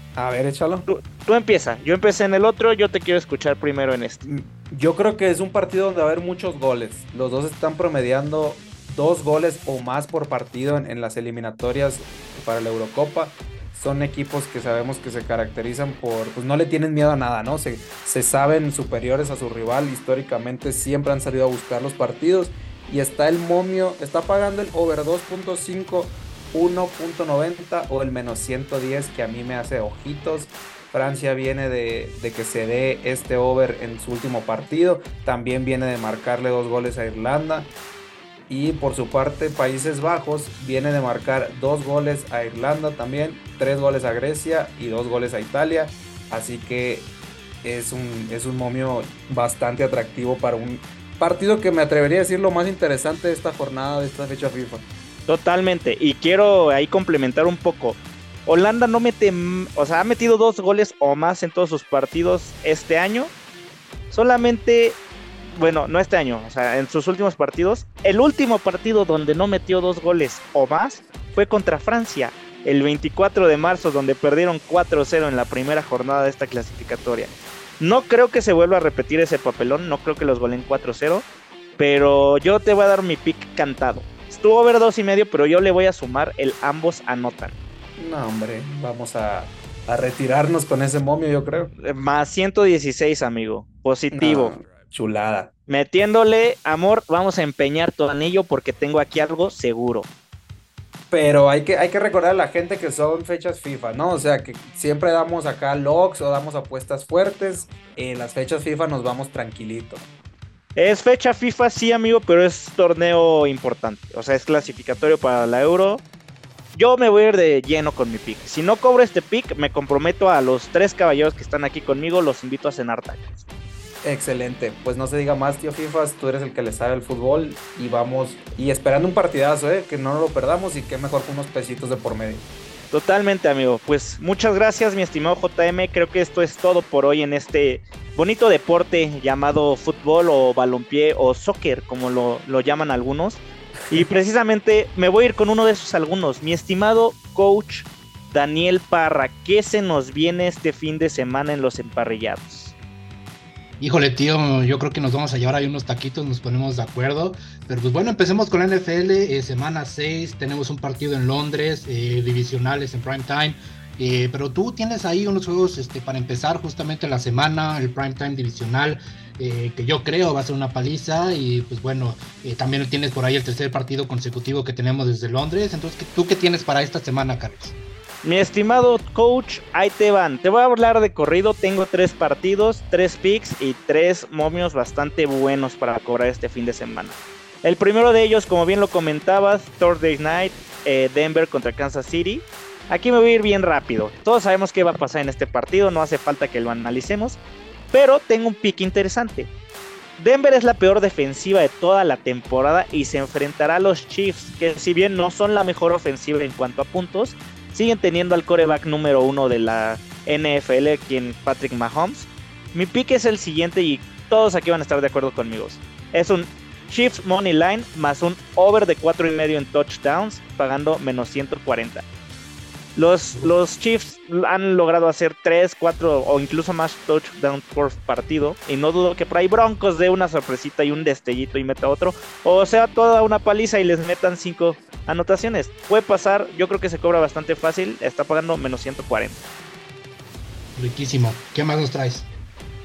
A ver, échalo. Tú, empieza. Yo empecé en el otro, yo te quiero escuchar primero en este. Mm, yo creo que es un partido donde va a haber muchos goles. Los dos están promediando dos goles o más por partido en, las eliminatorias para la Eurocopa. Son equipos que sabemos que se caracterizan por, pues no le tienen miedo a nada, ¿no? Se, se saben superiores a su rival, históricamente siempre han salido a buscar los partidos. Y está el momio, está pagando el over 2.5 1.90 o el menos 110 que a mí me hace ojitos. Francia viene de, que se dé este over en su último partido. También viene de marcarle dos goles a Irlanda. Y por su parte, Países Bajos viene de marcar dos goles a Irlanda también, tres goles a Grecia y dos goles a Italia. Así que es un, es un momio bastante atractivo para un partido que me atrevería a decir lo más interesante de esta jornada, de esta fecha FIFA. Totalmente. Y quiero ahí complementar un poco. Holanda no mete, o sea, ha metido dos goles o más en todos sus partidos este año. Solamente, bueno, no este año, o sea, en sus últimos partidos. El último partido donde no metió dos goles o más fue contra Francia, el 24 de marzo, donde perdieron 4-0 en la primera jornada de esta clasificatoria. No creo que se vuelva a repetir ese papelón, no creo que los golen 4-0, pero yo te voy a dar mi pick cantado. Estuvo over dos y medio, pero yo le voy a sumar el ambos anotan. No, hombre, vamos a, retirarnos con ese momio, yo creo. Eh, más 116, amigo. Positivo. chulada. Metiéndole amor, vamos a empeñar tu anillo porque tengo aquí algo seguro. Pero hay que, hay que recordar a la gente que son fechas FIFA, ¿no? O sea, que siempre damos acá logs o damos apuestas fuertes. En las fechas FIFA nos vamos tranquilito. Es fecha FIFA, sí, amigo, pero es torneo importante. O sea, es clasificatorio para la Euro. Yo me voy a ir de lleno con mi pick. Si no cobro este pick, me comprometo a los tres caballeros que están aquí conmigo, los invito a cenar tacos. Excelente, pues no se diga más, tío FIFA, tú eres el que le sabe el fútbol y vamos, y esperando un partidazo, ¿eh? que no lo perdamos y que mejor con unos pesitos de por medio. Totalmente, amigo. Pues muchas gracias, mi estimado JM. Creo que esto es todo por hoy en este bonito deporte llamado fútbol o balompié o soccer, como lo, lo llaman algunos. Y precisamente me voy a ir con uno de esos algunos. Mi estimado coach Daniel Parra, ¿qué se nos viene este fin de semana en los emparrillados? Híjole, tío, yo creo que nos vamos a llevar ahí unos taquitos, nos ponemos de acuerdo. Pero pues bueno, empecemos con la NFL, eh, semana 6, tenemos un partido en Londres, eh, divisionales en prime time. Eh, pero tú tienes ahí unos juegos este, para empezar justamente la semana, el prime time divisional, eh, que yo creo va a ser una paliza. Y pues bueno, eh, también tienes por ahí el tercer partido consecutivo que tenemos desde Londres. Entonces, ¿tú qué tienes para esta semana, Carlos? Mi estimado coach, ahí te van. Te voy a hablar de corrido. Tengo tres partidos, tres picks y tres momios bastante buenos para cobrar este fin de semana. El primero de ellos, como bien lo comentabas, Thursday Night, Denver contra Kansas City. Aquí me voy a ir bien rápido. Todos sabemos qué va a pasar en este partido, no hace falta que lo analicemos. Pero tengo un pick interesante. Denver es la peor defensiva de toda la temporada y se enfrentará a los Chiefs, que si bien no son la mejor ofensiva en cuanto a puntos, siguen teniendo al coreback número uno de la NFL, quien Patrick Mahomes. Mi pick es el siguiente y todos aquí van a estar de acuerdo conmigo. Es un Chiefs Money Line más un over de 4.5 en touchdowns, pagando menos 140. Los, los Chiefs han logrado hacer 3, 4 o incluso más touchdowns por partido. Y no dudo que por ahí Broncos dé una sorpresita y un destellito y meta otro. O sea, toda una paliza y les metan 5 anotaciones. Puede pasar, yo creo que se cobra bastante fácil. Está pagando menos 140. Riquísimo. ¿Qué más nos traes?